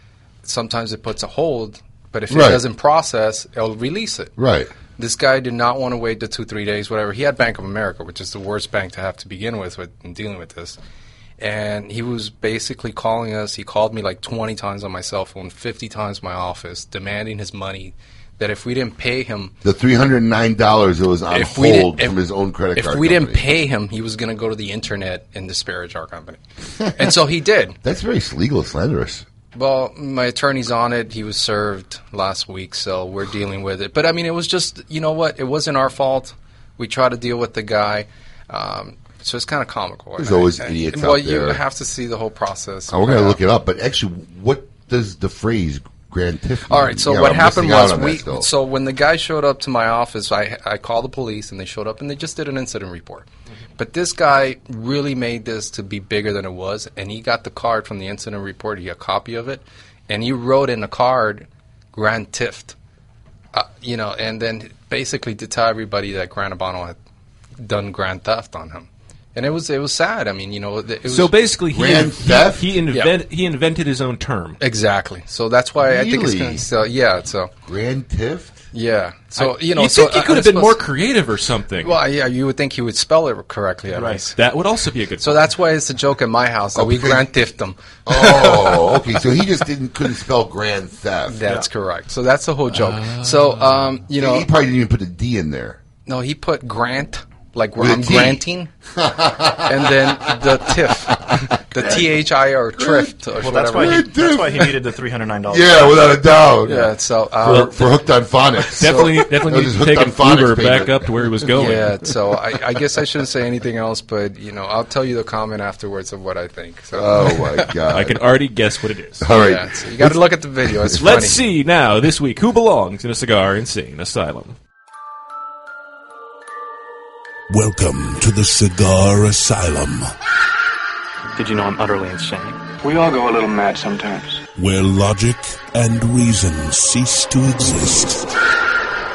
sometimes it puts a hold. But if it Right. doesn't process, it'll release it. Right. This guy did not want to wait the two, three days, whatever. He had Bank of America, which is the worst bank to have to begin with, with in dealing with this. And he was basically calling us. He called me like 20 times on my cell phone, 50 times my office, demanding his money. That if we didn't pay him, The three hundred nine dollars that was on if we hold didn't- from his own credit if card. we company. didn't pay him, he was going to go to the internet and disparage our company. and so he did. that's very legal slanderous. Well, my attorney's on it. He was served last week, so we're dealing with it. But I mean, it was just you know what? It wasn't our fault. We try to deal with the guy, um, so it's kind of comical. There's And I- always and- idiots Well, out you there. have to see the whole process. Oh, we're gonna look it up, but actually, what does the phrase "grand tiff"? All right. So Yeah, what I'm happened missing out was on that we. still. So when the guy showed up to my office, I I called the police and they showed up and they just did an incident report. But this guy really made this to be bigger than it was, and he got the card from the incident report. He had a copy of it, and he wrote in the card, "Grand Tift," uh, you know, and then basically to tell everybody that Granabano had done grand theft on him, and it was it was sad. I mean, you know, it was So basically, he, Grand he, he, Yeah. invent, he invented his own term. Exactly. So that's why I think it's Really? gonna, so yeah. So grand tift. Yeah. So I- you know, you so think he I- could I have been suppose- more creative or something? Well, yeah, you would think he would spell it correctly. At Right. least. That would also be a good. So that's why it's a joke at my house that we grand thift them. Oh, okay. So he just didn't couldn't spell grand theft. That's correct. So that's the whole joke. Ah. so um, you know, he probably didn't even put the D in there. no, he put grant like where With a I'm T. granting, and then the tiff, the T H I R trift. or Well, that's whatever. why he, that's why he needed the three hundred nine dollars. Yeah, without a doubt. Yeah, so uh, For- for, hooked on phonics. Definitely- definitely That was need his to hooked take on an phonics Uber back payment. up to where he was going. Yeah, so I, I guess I shouldn't say anything else, but you know, I'll tell you the comment afterwards of what I think. So. I can already guess what it is. Oh, All right. Oh, Yeah, so you got to look at the video. It's Let's funny. see now this week who belongs in a cigar insane asylum. Welcome to the Cigar Asylum, Did you know I'm utterly insane? We all go a little mad sometimes. where logic and reason cease to exist.